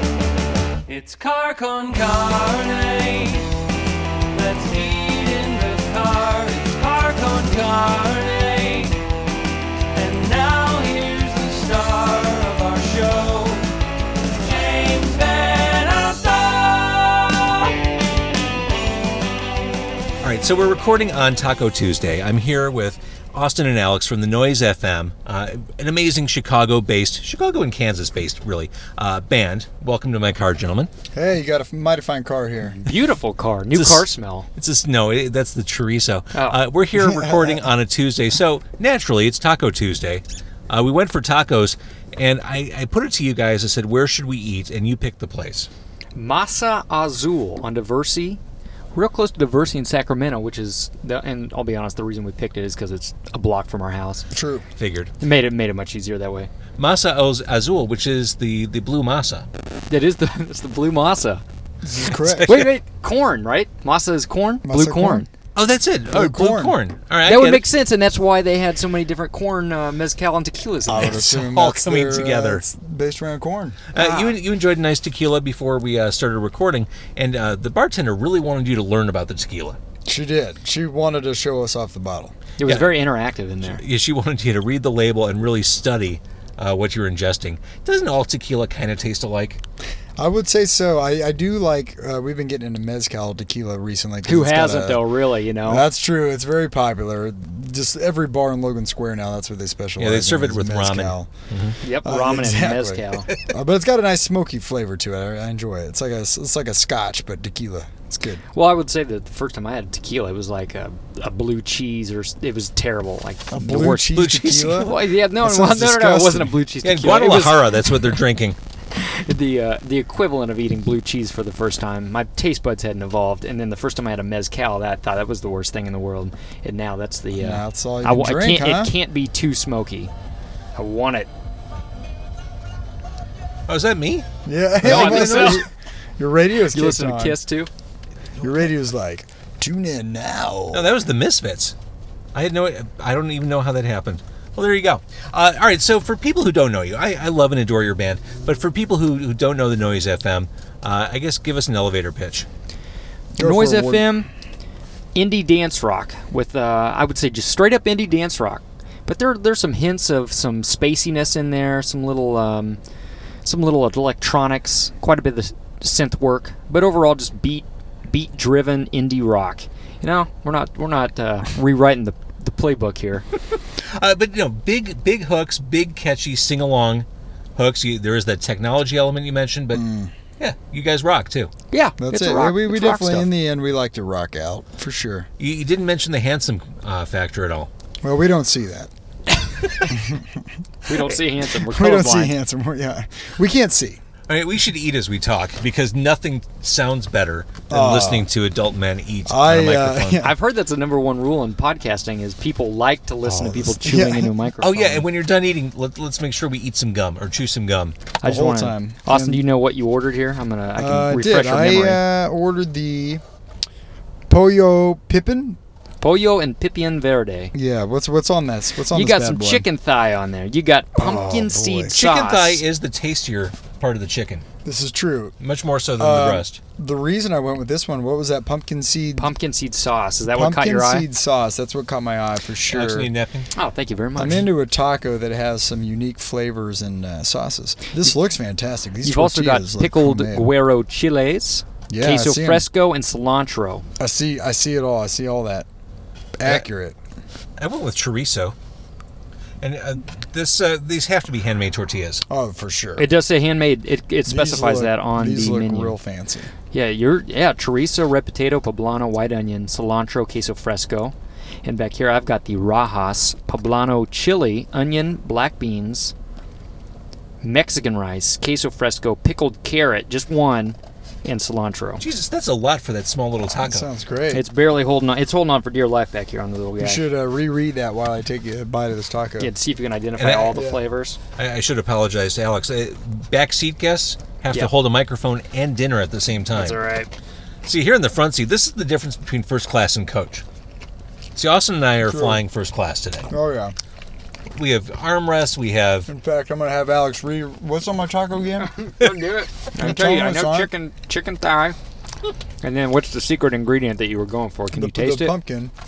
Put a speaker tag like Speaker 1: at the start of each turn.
Speaker 1: It's car con carne. Let's eat in the car. It's car con carne. And now here's the star of our show, James Van Alstad.
Speaker 2: All right, so we're recording on Taco Tuesday. I'm here with Austin and Alex from the Noise FM, uh, an amazing Chicago-based, Chicago and Kansas-based, really, uh, band. Welcome to my car, gentlemen.
Speaker 3: Hey, you got a f- mighty fine car here.
Speaker 4: Beautiful car, new
Speaker 2: This-
Speaker 4: car smell.
Speaker 2: It's just no, it, that's the chorizo.
Speaker 4: Oh.
Speaker 2: Uh, we're here recording on a Tuesday, so naturally it's Taco Tuesday. Uh, we went for tacos, and I, I put it to you guys. I said, "Where should we eat?" And you picked the place.
Speaker 4: Masa Azul on Diversi, real close to Diversi in Sacramento, which is the, and I'll be honest, the reason we picked it is because it's a block from our house.
Speaker 3: True.
Speaker 2: Figured
Speaker 4: It made it made it much easier that way.
Speaker 2: masa Oz- azul, which is the the blue masa.
Speaker 4: That is the it's the blue masa.
Speaker 3: This is correct.
Speaker 4: Wait, wait, corn, right? Masa is corn, blue
Speaker 3: Masa
Speaker 4: corn.
Speaker 3: corn.
Speaker 2: Oh, that's it. oh, blue corn.
Speaker 3: corn.
Speaker 2: All right, I
Speaker 4: That would
Speaker 2: get
Speaker 4: make
Speaker 2: it.
Speaker 4: sense, and that's why they had so many different corn uh, mezcal and tequilas.
Speaker 3: I
Speaker 4: In
Speaker 3: would
Speaker 4: there.
Speaker 2: It's
Speaker 3: assume
Speaker 2: all
Speaker 3: that's
Speaker 2: coming
Speaker 3: their, uh,
Speaker 2: together.
Speaker 3: it's based around corn.
Speaker 2: Uh, you, you enjoyed a nice tequila before we uh, started recording, and uh, the bartender really wanted you to learn about the tequila.
Speaker 3: She did. She wanted to show us off the bottle.
Speaker 4: It was
Speaker 2: Yeah.
Speaker 4: very interactive in there.
Speaker 2: Yeah, she wanted you to read the label and really study uh, what you were ingesting. Doesn't all tequila kind of taste alike?
Speaker 3: I would say so. I, I do like. Uh, we've been getting into mezcal tequila recently. 'cause
Speaker 4: Who
Speaker 3: it's got
Speaker 4: hasn't
Speaker 3: a-
Speaker 4: though? Really, you know.
Speaker 3: That's true. It's very popular. Just every bar in Logan Square now. That's what they specialize.
Speaker 2: Yeah, they serve it
Speaker 3: in, is
Speaker 2: with ramen.
Speaker 3: mezcal.
Speaker 4: yep,
Speaker 3: Uh,
Speaker 4: ramen
Speaker 3: exactly.
Speaker 4: and mezcal.
Speaker 3: Uh, but it's got a nice smoky flavor to it. I, I enjoy it. It's like a it's like a Scotch, but tequila. It's good.
Speaker 4: Well, I would say that the first time I had tequila, it was like a, a blue cheese, or s- it was terrible. Like
Speaker 3: A
Speaker 4: the
Speaker 3: blue
Speaker 4: worst-
Speaker 3: cheese
Speaker 2: blue cheese
Speaker 3: tequila.
Speaker 4: Well, yeah, no,
Speaker 3: That
Speaker 4: no, no,
Speaker 3: sounds
Speaker 4: no, no, it wasn't a
Speaker 3: disgusting.
Speaker 4: blue cheese
Speaker 2: Yeah, in
Speaker 4: tequila. It was
Speaker 2: Guadalajara, that's what they're drinking.
Speaker 4: the uh, the equivalent of eating blue cheese for the first time. My taste buds hadn't evolved, and then the first time I had a mezcal, that I thought that was the worst thing in the world. And now that's the. Uh,
Speaker 3: Now that's all you
Speaker 4: I
Speaker 3: can
Speaker 4: wa- I
Speaker 3: drink,
Speaker 4: can't,
Speaker 3: huh?
Speaker 4: It can't be too smoky. I want it.
Speaker 2: Oh, is that me?
Speaker 3: Yeah.
Speaker 4: No, I
Speaker 3: Hey,
Speaker 4: think
Speaker 3: listen,
Speaker 4: so.
Speaker 3: Your radio's
Speaker 4: You
Speaker 3: kicked
Speaker 4: listen to
Speaker 3: on.
Speaker 4: Kiss too?
Speaker 3: Your radio's like, tune in now.
Speaker 2: No, that was the Misfits. I had no. I don't even know how that happened. Well, there you go. Uh, all right. So for people who don't know you, I, I love and adore your band. But for people who, who don't know the Noise FM, uh, I guess give us an elevator pitch.
Speaker 3: Go
Speaker 4: Noise
Speaker 3: for a walk.
Speaker 4: FM, indie dance rock with uh, I would say just straight up indie dance rock, but there there's some hints of some spaciness in there, some little um, some little electronics, quite a bit of s- synth work, but overall just beat beat driven indie rock. You know, we're not we're not uh, rewriting the the playbook here.
Speaker 2: Uh, but you know, big big hooks, big catchy sing along hooks. You, there is that technology element you mentioned, but yeah, you guys rock too.
Speaker 4: Yeah,
Speaker 3: That's
Speaker 4: it's
Speaker 3: it.
Speaker 4: Rock,
Speaker 3: we we
Speaker 4: it's rock
Speaker 3: definitely,
Speaker 4: stuff.
Speaker 3: in the end, we like to rock out for sure.
Speaker 2: You, you didn't mention the handsome uh, factor at all.
Speaker 3: Well, we don't see that.
Speaker 4: we don't see handsome. We're
Speaker 3: We don't see
Speaker 4: colorblind.
Speaker 3: handsome. We're- Yeah, we can't see.
Speaker 2: All right, we should eat as we talk because nothing sounds better than listening to adult men eat on a
Speaker 3: Ah. I, uh,
Speaker 2: microphone.
Speaker 3: yeah.
Speaker 4: I've heard that's the number one rule in podcasting is people like to listen to people
Speaker 3: Oh, yeah.
Speaker 4: chewing into a microphone.
Speaker 2: Oh yeah, and when you're done eating, let, let's make sure we eat some gum or chew some gum.
Speaker 4: I
Speaker 3: the
Speaker 4: just
Speaker 3: whole
Speaker 4: want
Speaker 3: time.
Speaker 4: to. Austin,
Speaker 3: And-
Speaker 4: do you know what you ordered here? I'm gonna. I can
Speaker 3: Uh,
Speaker 4: refresh
Speaker 3: did
Speaker 4: your memory.
Speaker 3: I uh, ordered the pollo pippin?
Speaker 4: Pollo and pipian verde.
Speaker 3: Yeah. What's what's on this? What's on
Speaker 4: You
Speaker 3: this
Speaker 4: got
Speaker 3: bad
Speaker 4: some
Speaker 3: boy? Oh,
Speaker 4: chicken thigh on there. You got pumpkin
Speaker 3: boy.
Speaker 4: seed sauce.
Speaker 2: Chicken thigh is the tastier part of the chicken,
Speaker 3: This is true.
Speaker 2: much more so than
Speaker 3: Um,
Speaker 2: the breast.
Speaker 3: The reason I went with this one, what was that pumpkin seed?
Speaker 4: pumpkin seed sauce. Is that what
Speaker 3: pumpkin
Speaker 4: caught your
Speaker 3: seed sauce. That's what caught my eye for sure.
Speaker 2: Actually, need a napkin.
Speaker 4: eye? Oh, thank you very much.
Speaker 3: I'm into a taco that has some unique flavors and uh, sauces. This looks fantastic. These
Speaker 4: You've also got
Speaker 3: tortillas look
Speaker 4: pickled
Speaker 3: homemade.
Speaker 4: guero chiles,
Speaker 3: Yeah, I
Speaker 4: queso
Speaker 3: see 'em.
Speaker 4: fresco, and cilantro.
Speaker 3: I see. I see it all. I see all that. Accurate.
Speaker 2: I went with chorizo, and uh, this uh, these have to be handmade tortillas.
Speaker 3: Oh, for sure.
Speaker 4: It does say handmade. It, it
Speaker 3: These
Speaker 4: specifies
Speaker 3: look-
Speaker 4: that on
Speaker 3: these
Speaker 4: the
Speaker 3: look
Speaker 4: menu.
Speaker 3: real fancy.
Speaker 4: Yeah, you're yeah, chorizo, red potato, poblano, white onion, cilantro, queso fresco. And back here I've got the rajas, poblano chili, onion, black beans, Mexican rice, queso fresco, pickled carrot, just one, and cilantro.
Speaker 2: Jesus, that's a lot for that small little taco.
Speaker 3: That sounds great.
Speaker 4: It's barely holding on. It's holding on for dear life back here on the little guy.
Speaker 3: you should uh, reread that while I take you a bite of this taco.
Speaker 4: Yeah, to see if you can identify
Speaker 2: And I-
Speaker 4: all the
Speaker 3: yeah.
Speaker 4: flavors.
Speaker 2: I, I should apologize to Alex. Uh, backseat guests have
Speaker 4: Yeah.
Speaker 2: to hold a microphone and dinner at the same time.
Speaker 4: That's all right.
Speaker 2: See, here in the front seat, this is the difference between first class and coach. See, Austin and I are
Speaker 3: True.
Speaker 2: flying first class today.
Speaker 3: Oh yeah.
Speaker 2: We have armrests. We have
Speaker 3: In fact, I'm gonna have Alex re. What's on my taco again?
Speaker 4: Don't do it. I tell
Speaker 3: telling
Speaker 4: you, I
Speaker 3: you,
Speaker 4: know
Speaker 3: son.
Speaker 4: chicken chicken thigh. And then what's the secret ingredient that you were going for? Can
Speaker 3: the,
Speaker 4: you taste
Speaker 3: the
Speaker 4: it?
Speaker 3: pumpkin.